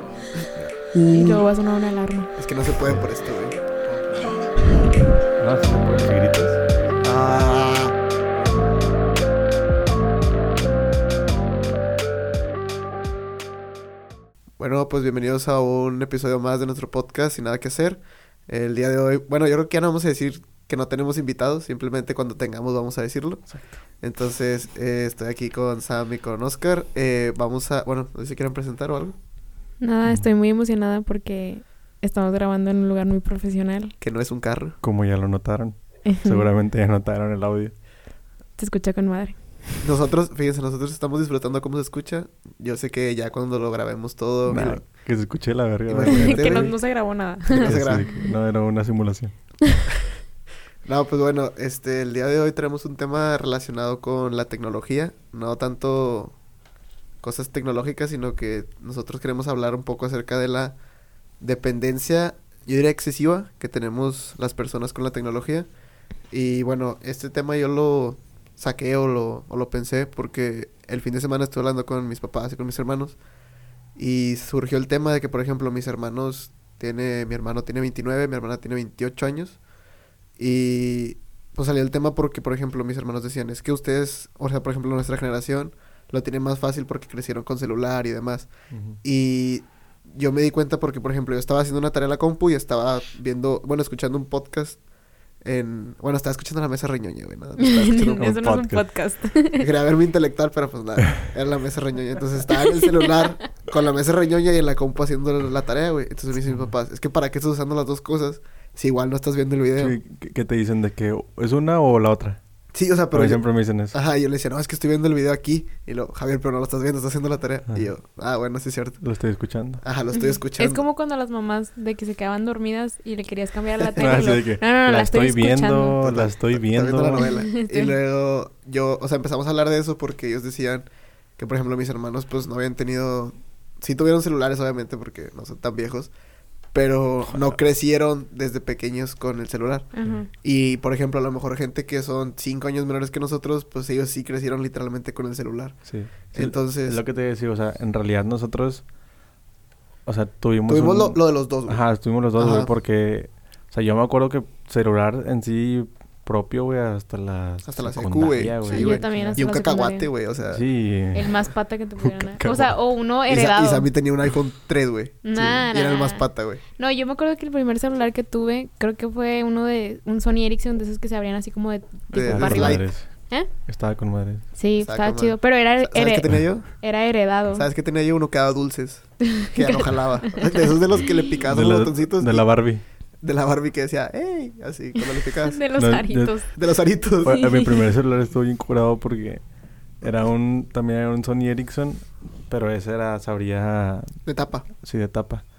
Y luego va a sonar una alarma. Es que no se pueden por esto, güey. No, sí se pueden si gritas. Ah, Bueno, pues bienvenidos a un episodio más de nuestro podcast Sin Nada Que Hacer. El día de hoy, bueno, yo creo que ya no vamos a decir que no tenemos invitados, simplemente cuando tengamos vamos a decirlo. Entonces, eh, estoy aquí con Sam y con Oscar. Eh, vamos a, bueno, no sé si quieren presentar o algo. Nada, estoy muy emocionada porque estamos grabando en un lugar muy profesional. Que no es un carro. Como ya lo notaron. Seguramente ya notaron el audio. Se escucha con madre. Nosotros, fíjense, nosotros estamos disfrutando cómo se escucha. Yo sé que ya cuando lo grabemos todo... Nah, que se escuche la verga. Imagínate, que no, güey. no se grabó nada. que no Que se sí, graba. que no, era una simulación. No, pues bueno, este, el día de hoy traemos un tema relacionado con la tecnología, no tanto cosas tecnológicas, sino que nosotros queremos hablar un poco acerca de la dependencia, yo diría excesiva, que tenemos las personas con la tecnología. Y bueno, este tema yo lo saqué o lo, o lo pensé porque el fin de semana estuve hablando con mis papás y con mis hermanos y surgió el tema de que, por ejemplo, mis hermanos tiene, mi hermano tiene 29, mi hermana tiene 28 años. Y pues salió el tema porque, por ejemplo, mis hermanos decían, es que ustedes, o sea, por ejemplo, nuestra generación lo tiene más fácil porque crecieron con celular y demás. Ujú. Y yo me di cuenta porque, por ejemplo, yo estaba haciendo una tarea en la compu y estaba viendo, bueno, escuchando un podcast en... Bueno, estaba escuchando la mesa reñoña, güey, nada. estaba escuchando un Eso no es un podcast. Quería verme intelectual, pero pues nada, era la mesa reñoña. Entonces estaba en el celular con la mesa reñoña y en la compu haciendo la tarea, güey. Entonces me dicen mis papás, es que ¿para qué estás usando las dos cosas si igual no estás viendo el video? Sí, Sí, que- que te dicen de que es una o la otra. o sea, Pero pero... yo- Ah. siempre me dicen eso. Ajá, y yo le decía, no, es que estoy viendo el video aquí. Y lo, Javier, pero no lo estás viendo, estás haciendo la tarea. Ajá. Y yo, ah, bueno, sí es cierto. Lo estoy escuchando. Ajá, lo estoy escuchando. Es como cuando las mamás de que se quedaban dormidas y le querías cambiar Ah, la No, tele. así y de lo- que, No, no, no, la, estoy escuchando. viendo, la Total, estoy está- está viendo. Pues, la novela. Y Estoy- luego yo, o sea, empezamos a hablar de eso porque ellos decían que, por ejemplo, mis hermanos, pues no habían tenido. Sí tuvieron celulares, obviamente, porque no son tan viejos. Pero no crecieron desde pequeños con el celular. Ajá. Y, por ejemplo, a lo mejor gente que son cinco años menores que nosotros, pues ellos sí crecieron literalmente con el celular. Sí. Entonces- Es lo que te decía, o sea, en realidad nosotros. O sea, tuvimos. Tuvimos un- lo, lo de los dos, güey. Ajá, estuvimos los dos, Ajá. güey, porque. O sea, yo me acuerdo que celular en sí propio, güey, hasta la. Hasta la secu, güey. secundaria, Sí, güey. yo también hasta Y un la cacahuate, Ah, secundaria. güey, o sea. Sí. El más pata que te pudieran. Cacahuate. O sea, o uno Y Sa- heredado. Y Sammy tenía un iPhone 3, güey. Nah, Y era el nah. más pata, güey. No, yo me acuerdo que el primer celular que tuve, creo que fue uno de un Sony Ericsson de esos que se abrían así como de tipo De- para Estaba con arriba. slide. madres. ¿Eh? Estaba con madres. Sí, Estaba estaba con chido, madre. pero era Sa- ¿Sabes here- qué tenía yo? era heredado. ¿Sabes qué tenía yo? Uno que daba dulces. Que ya no jalaba. De esos de los que le picabas de los la, botoncitos. de y- la Barbie. de la Barbie que decía, ¡Ey! Así, cuando le picabas. De los No, de- aritos. De los aritos. Bueno, Mi primer celular estuvo bien curado porque era un. También era un Sony Ericsson, pero ese era. Sabría. De tapa. Sí, de tapa.